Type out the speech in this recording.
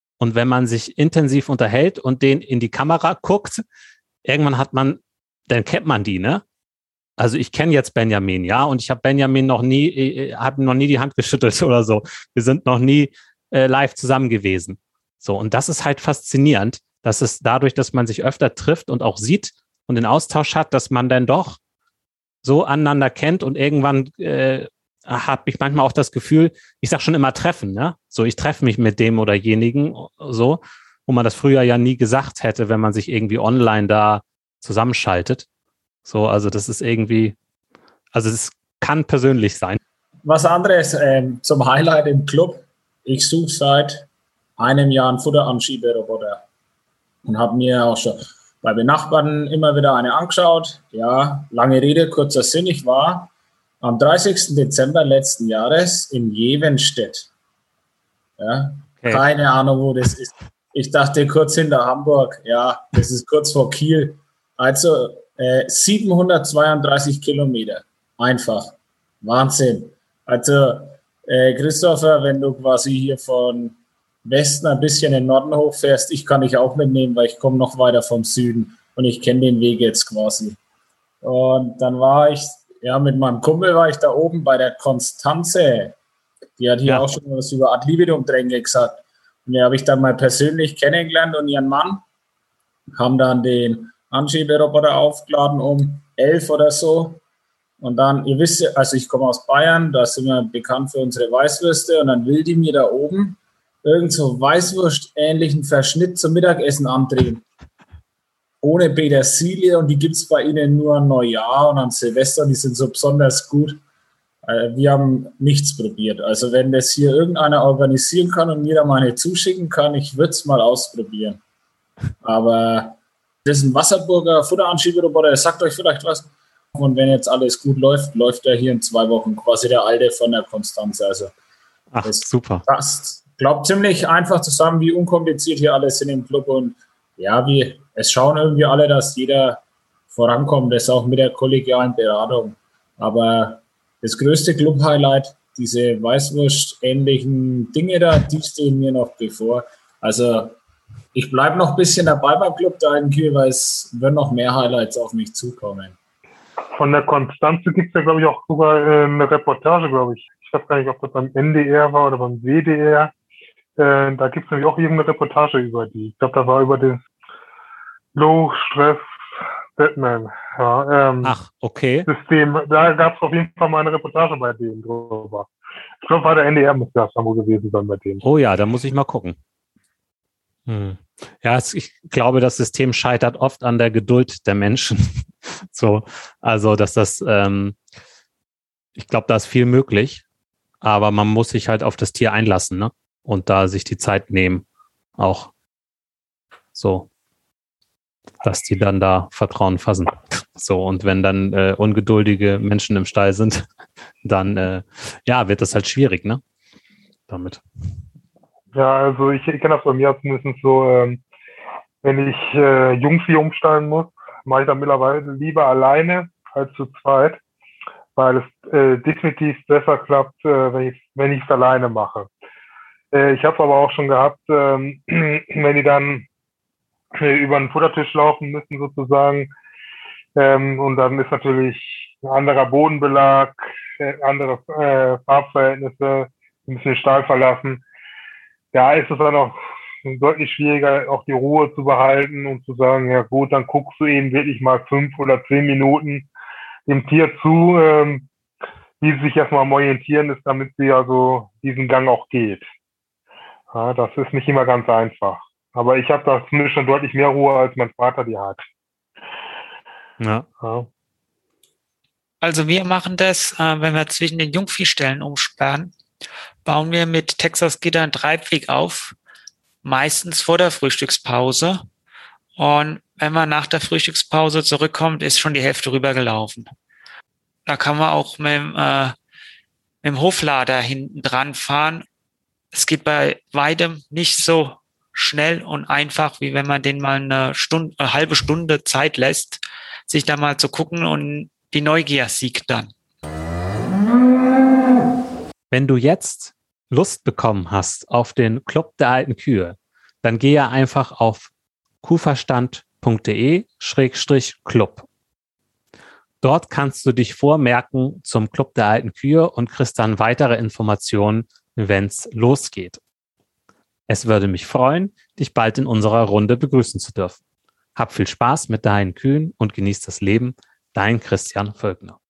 und wenn man sich intensiv unterhält und den in die Kamera guckt, irgendwann hat man, dann kennt man die, ne? Also ich kenne jetzt Benjamin, ja, und ich habe Benjamin noch nie, äh, habe noch nie die Hand geschüttelt oder so. Wir sind noch nie äh, live zusammen gewesen. So, und das ist halt faszinierend, dass es dadurch, dass man sich öfter trifft und auch sieht und den Austausch hat, dass man dann doch so aneinander kennt und irgendwann äh, habe ich manchmal auch das Gefühl, ich sage schon immer treffen, ne? So, ich treffe mich mit dem oder jenigen, so, wo man das früher ja nie gesagt hätte, wenn man sich irgendwie online da zusammenschaltet. So, also das ist irgendwie, also es kann persönlich sein. Was anderes ähm, zum Highlight im Club. Ich suche seit einem Jahr einen Futteranschieberoboter und habe mir auch schon bei Benachbarten immer wieder eine angeschaut. Ja, lange Rede, kurzer Sinn. Ich war am 30. Dezember letzten Jahres in Jevenstedt. Ja, okay. Keine Ahnung, wo das ist. Ich dachte kurz hinter Hamburg, ja, das ist kurz vor Kiel. Also äh, 732 Kilometer. Einfach. Wahnsinn. Also, äh, Christopher, wenn du quasi hier von Westen ein bisschen in den Norden hochfährst, ich kann dich auch mitnehmen, weil ich komme noch weiter vom Süden und ich kenne den Weg jetzt quasi. Und dann war ich ja, mit meinem Kumpel war ich da oben bei der Konstanze. Die hat hier ja. auch schon was über Ad libitum Dränge gesagt. Und die habe ich dann mal persönlich kennengelernt und ihren Mann haben dann den Anschieberoboter aufgeladen um elf oder so. Und dann, ihr wisst, also ich komme aus Bayern, da sind wir bekannt für unsere Weißwürste. Und dann will die mir da oben irgend so Weißwurst-ähnlichen Verschnitt zum Mittagessen andrehen ohne Petersilie und die gibt es bei ihnen nur an Neujahr und an Silvester, die sind so besonders gut. Äh, wir haben nichts probiert. Also wenn das hier irgendeiner organisieren kann und mir da meine zuschicken kann, ich würde es mal ausprobieren. Aber das ist ein Wasserburger Futteranschieberoboter, der sagt euch vielleicht was. Und wenn jetzt alles gut läuft, läuft er hier in zwei Wochen quasi der alte von der Konstanz. Also Ach, das super. passt. Glaubt ziemlich einfach zusammen, wie unkompliziert hier alles in dem Club und ja, wie, es schauen irgendwie alle, dass jeder vorankommt, das auch mit der kollegialen Beratung. Aber das größte Club-Highlight, diese Weißwurst-ähnlichen Dinge da, die stehen mir noch bevor. Also ich bleibe noch ein bisschen dabei beim Club da in Kiel, weil es werden noch mehr Highlights auf mich zukommen. Von der Konstanze gibt es ja, glaube ich, auch sogar äh, eine Reportage, glaube. Ich ich weiß gar nicht, ob das beim NDR war oder beim WDR. Äh, da gibt es nämlich auch irgendeine Reportage über die. Ich glaube, da war über den Low Stress Batman. Ja, ähm, Ach, okay. System. Da gab es auf jeden Fall mal eine Reportage bei denen drüber. Ich glaube, war der NDR muss das wohl gewesen sein bei denen. Oh ja, da muss ich mal gucken. Hm. Ja, ich glaube, das System scheitert oft an der Geduld der Menschen. so, also, dass das, ähm, ich glaube, da ist viel möglich, aber man muss sich halt auf das Tier einlassen, ne? Und da sich die Zeit nehmen, auch so, dass die dann da Vertrauen fassen. So, und wenn dann äh, ungeduldige Menschen im Stall sind, dann äh, ja, wird das halt schwierig, ne? Damit. Ja, also ich, ich kenne das bei mir zumindest so, ähm, wenn ich äh, Jungvieh umstellen muss, mache ich dann mittlerweile lieber alleine als zu zweit, weil es äh, definitiv besser klappt, äh, wenn ich wenn ich es alleine mache. Äh, ich habe aber auch schon gehabt, ähm, wenn die dann äh, über einen Futtertisch laufen müssen sozusagen, ähm, und dann ist natürlich ein anderer Bodenbelag, äh, andere äh, Farbverhältnisse, ein bisschen Stahl verlassen. Da ist es dann auch deutlich schwieriger, auch die Ruhe zu behalten und zu sagen, ja gut, dann guckst du eben wirklich mal fünf oder zehn Minuten dem Tier zu, ähm, wie sie sich erstmal am Orientieren ist, damit sie also diesen Gang auch geht. Ja, das ist nicht immer ganz einfach. Aber ich habe da zumindest schon deutlich mehr Ruhe, als mein Vater die hat. Ja. Ja. Also wir machen das, äh, wenn wir zwischen den Jungviehstellen umsperren, bauen wir mit Texas Gitter einen Treibweg auf, meistens vor der Frühstückspause. Und wenn man nach der Frühstückspause zurückkommt, ist schon die Hälfte rübergelaufen. Da kann man auch mit, dem, äh, mit dem Hoflader hinten dran fahren. Es geht bei weitem nicht so schnell und einfach, wie wenn man den mal eine Stunde, eine halbe Stunde Zeit lässt, sich da mal zu gucken und die Neugier siegt dann. Wenn du jetzt Lust bekommen hast auf den Club der alten Kühe, dann gehe einfach auf kuhverstand.de-club. Dort kannst du dich vormerken zum Club der alten Kühe und kriegst dann weitere Informationen, wenn es losgeht. Es würde mich freuen, dich bald in unserer Runde begrüßen zu dürfen. Hab viel Spaß mit deinen Kühen und genieß das Leben. Dein Christian Völkner.